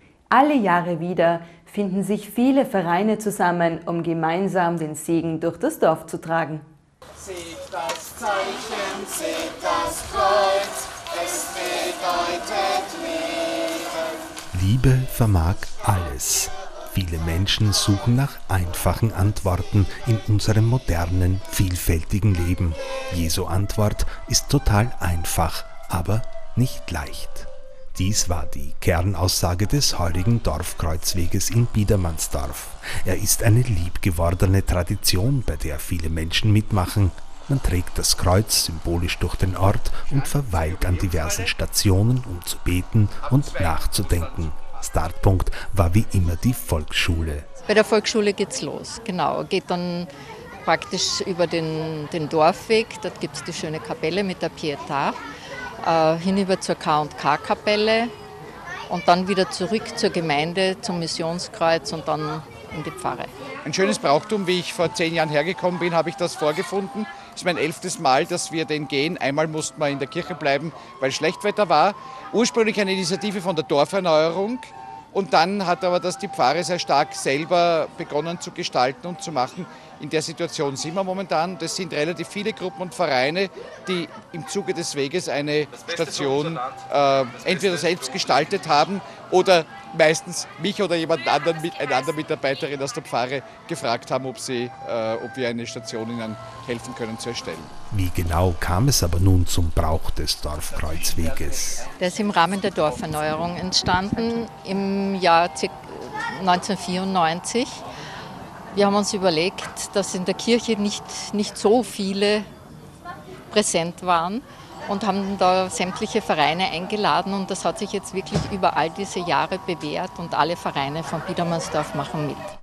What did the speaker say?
Alle Jahre wieder finden sich viele Vereine zusammen, um gemeinsam den Segen durch das Dorf zu tragen. Seht das Zeichen, seht das Kreuz, es bedeutet Leben. Liebe vermag alles. Viele Menschen suchen nach einfachen Antworten in unserem modernen, vielfältigen Leben. Jesu Antwort ist total einfach, aber nicht leicht. Dies war die Kernaussage des heutigen Dorfkreuzweges in Biedermannsdorf. Er ist eine liebgewordene Tradition, bei der viele Menschen mitmachen. Man trägt das Kreuz symbolisch durch den Ort und verweilt an diversen Stationen, um zu beten und nachzudenken. Startpunkt war wie immer die Volksschule. Bei der Volksschule geht's los, genau. Geht dann praktisch über den, den Dorfweg. Dort gibt es die schöne Kapelle mit der Pietà. Äh, hinüber zur K&K-Kapelle und dann wieder zurück zur Gemeinde, zum Missionskreuz und dann in die Pfarre. Ein schönes Brauchtum, wie ich vor zehn Jahren hergekommen bin, habe ich das vorgefunden. Es ist mein elftes Mal, dass wir den gehen. Einmal mussten wir in der Kirche bleiben, weil Schlechtwetter war. Ursprünglich eine Initiative von der Dorferneuerung. Und dann hat aber das die Pfarre sehr stark selber begonnen zu gestalten und zu machen. In der Situation sind wir momentan. Das sind relativ viele Gruppen und Vereine, die im Zuge des Weges eine Station äh, entweder selbst gestaltet haben oder meistens mich oder jemand anderen, eine andere Mitarbeiterin aus der Pfarre gefragt haben, ob, sie, äh, ob wir eine Station ihnen helfen können zu erstellen. Wie genau kam es aber nun zum Brauch des Dorfkreuzweges? Der ist im Rahmen der Dorferneuerung entstanden im Jahr 1994. Wir haben uns überlegt, dass in der Kirche nicht, nicht so viele präsent waren und haben da sämtliche Vereine eingeladen und das hat sich jetzt wirklich über all diese Jahre bewährt und alle Vereine von Biedermannsdorf machen mit.